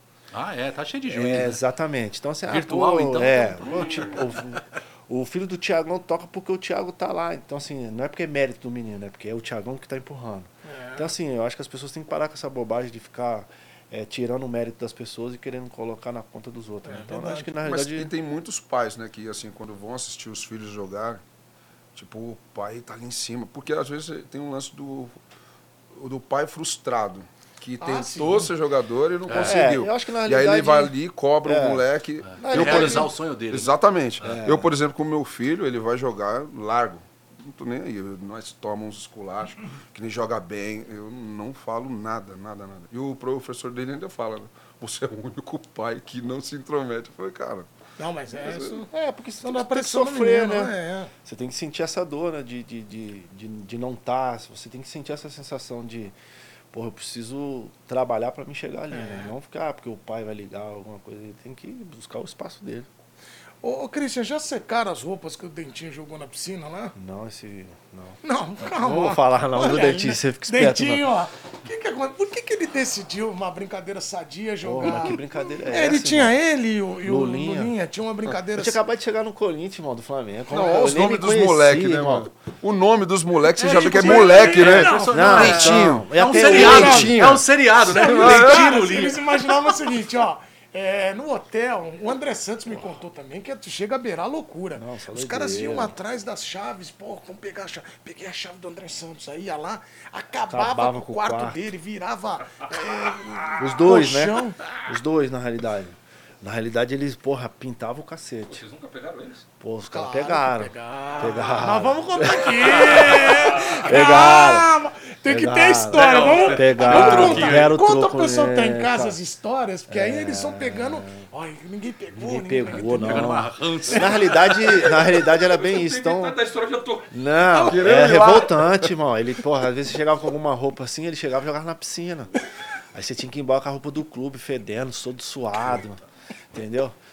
Ah, é, tá cheio de juiz. É, né? Exatamente. Então, assim, ah, Virtual, pô, então, É, pô, ti- o, o filho do Tiagão toca porque o Tiago tá lá. Então, assim, não é porque é mérito do menino, é porque é o Tiagão que tá empurrando. Então, assim, eu acho que as pessoas têm que parar com essa bobagem de ficar é, tirando o mérito das pessoas e querendo colocar na conta dos outros. né? então, eu acho que, na Mas realidade... tem- tem muitos pais, né, que assim, quando vão assistir os filhos jogar, tipo, o pai tá ali em cima. Porque às vezes tem um lance do, do pai frustrado. Que Ah, tentou sim. ser jogador e não conseguiu. É. eu acho que, na e aí ele realidade- vai ali, cobra o É. moleque. Ele realizar o sonho dele. né? É. Exatamente. Eu, por exemplo, com o meu filho, ele vai jogar largo. não tô nem aí. Eu- Nós tomamos esculacho, que nem joga bem. Eu não falo nada, nada, nada. E o professor dele ainda fala, né? Você é o único pai que não se intromete. Eu falei, cara, Não, mas é isso. É, porque senão Tem dá que pra ter que sofrer, menino, né? né? Você tem que sentir essa dor, né? De, de, de, de, de não estar. Você tem que sentir essa sensação de, porra, eu preciso trabalhar pra me chegar ali, né? Não ficar, ah, porque o pai vai ligar, alguma coisa. Ele tem que buscar o espaço dele. É. Ô, ô, Christian, já secaram as roupas que o Dentinho jogou na piscina lá? Não, esse. Não. Não, calma. Não vou falar não, Olha do aí, Dentinho, né? você fica esperto. Dentinho, não. ó. Que que aconte- Por que, que ele decidiu uma brincadeira sadia jogar? Porra, mas que brincadeira é É, ele essa, tinha irmão? ele e o, e o Lulinha. Lulinha. Tinha uma brincadeira Eu tinha acabado de chegar no Corinthians, irmão, do Flamengo. Como não, que- olha eu os nem nomes me dos conheci, moleques, né, irmão. mano? O nome dos moleques, você já vê que é tipo, moleque, é, né? é, não, Não, Dentinho. então, é até um seriado. hoje. É um seriado, né? Cara, Dentinho assim, Lulinha. eles imaginavam o seguinte, ó. é, no hotel, o André Santos me contou também que tu chega a beirar a loucura. Nossa, Os caras doideira. iam atrás das chaves, pô, vamos pegar a chave. Peguei a chave do André Santos, aí ia lá, acabava, Acabava com com o o quarto, quarto. dele, virava. é, Os dois, Colchão. né? Os dois, na realidade. Na realidade, eles, porra, pintavam o cacete. Vocês nunca pegaram eles? Pô, os Claro caras que pegaram. pegaram. Pegaram. Nós vamos contar aqui! Pegaram. Calma! Tem que ter Pegaram. história, vamos, Pegaram. vamos contar. Deram o Conta pro troco pessoal que tá em nele, casa tá. as histórias, porque aí eles estão pegando. Olha, ninguém pegou, Ninguém pegou, não. Pegando uma rança. Na realidade, na realidade era bem isso. Tem Então, da história que eu tô. não, Querendo é ir lá. revoltante, irmão. Ele, porra, às vezes você chegava com alguma roupa assim, ele chegava e jogava na piscina. Aí você tinha que ir embora com a roupa do clube, fedendo, todo suado. Entendeu?